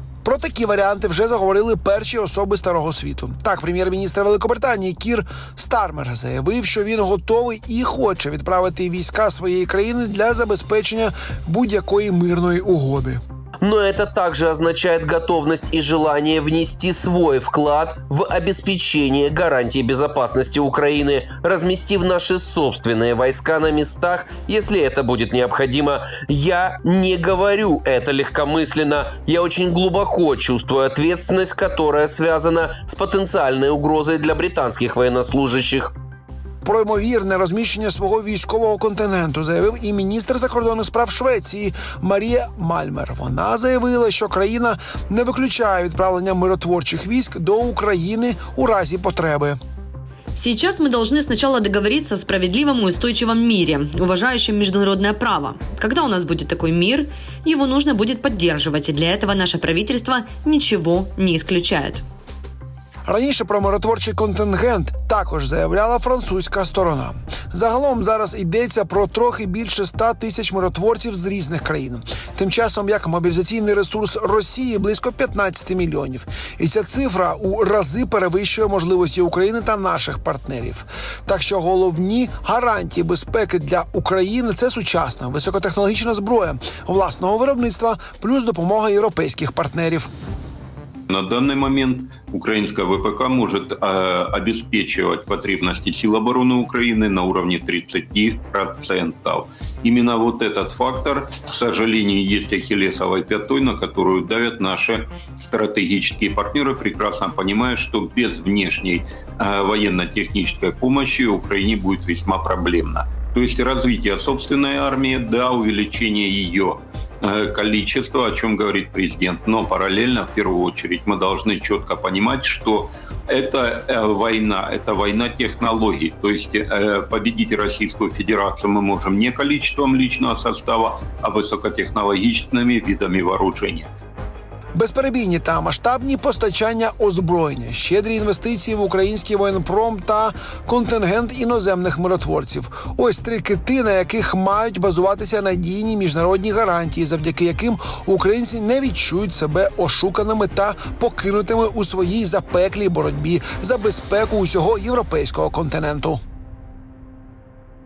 Про такі варіанти вже заговорили перші особи старого світу. Так, прем'єр-міністр Великобританії Кір Стармер заявив, що він готовий і хоче відправити війська своєї країни для забезпечення будь-якої мирної угоди. Но это также означает готовность и желание внести свой вклад в обеспечение гарантий безопасности Украины, разместив наши собственные войска на местах, если это будет необходимо. Я не говорю это легкомысленно. Я очень глубоко чувствую ответственность, которая связана с потенциальной угрозой для британских военнослужащих. про ймовірне розміщення свого військового континенту заявив і міністр закордонних справ Швеції Марія Мальмер. Вона заявила, що країна не виключає відправлення миротворчих військ до України у разі потреби. Сейчас мы должны сначала договориться о справедливом и устойчивом мире, уважающем международное право. Когда у нас будет такой мир, его нужно будет поддерживать, и для этого наше правительство ничего не исключает. Раніше про миротворчий контингент також заявляла французька сторона. Загалом зараз йдеться про трохи більше 100 тисяч миротворців з різних країн. Тим часом як мобілізаційний ресурс Росії близько 15 мільйонів, і ця цифра у рази перевищує можливості України та наших партнерів. Так що головні гарантії безпеки для України це сучасна високотехнологічна зброя власного виробництва, плюс допомога європейських партнерів. На данный момент украинская ВПК может э, обеспечивать потребности сил обороны Украины на уровне 30%. Именно вот этот фактор, к сожалению, есть ахиллесовой пятой, на которую давят наши стратегические партнеры, прекрасно понимая, что без внешней э, военно-технической помощи Украине будет весьма проблемно. То есть развитие собственной армии, да, увеличение ее количество, о чем говорит президент. Но параллельно, в первую очередь, мы должны четко понимать, что это э, война, это война технологий. То есть э, победить Российскую Федерацию мы можем не количеством личного состава, а высокотехнологичными видами вооружения. Безперебійні та масштабні постачання озброєння, щедрі інвестиції в український воєнпром та контингент іноземних миротворців. Ось три кити, на яких мають базуватися надійні міжнародні гарантії, завдяки яким українці не відчують себе ошуканими та покинутими у своїй запеклій боротьбі за безпеку усього європейського континенту.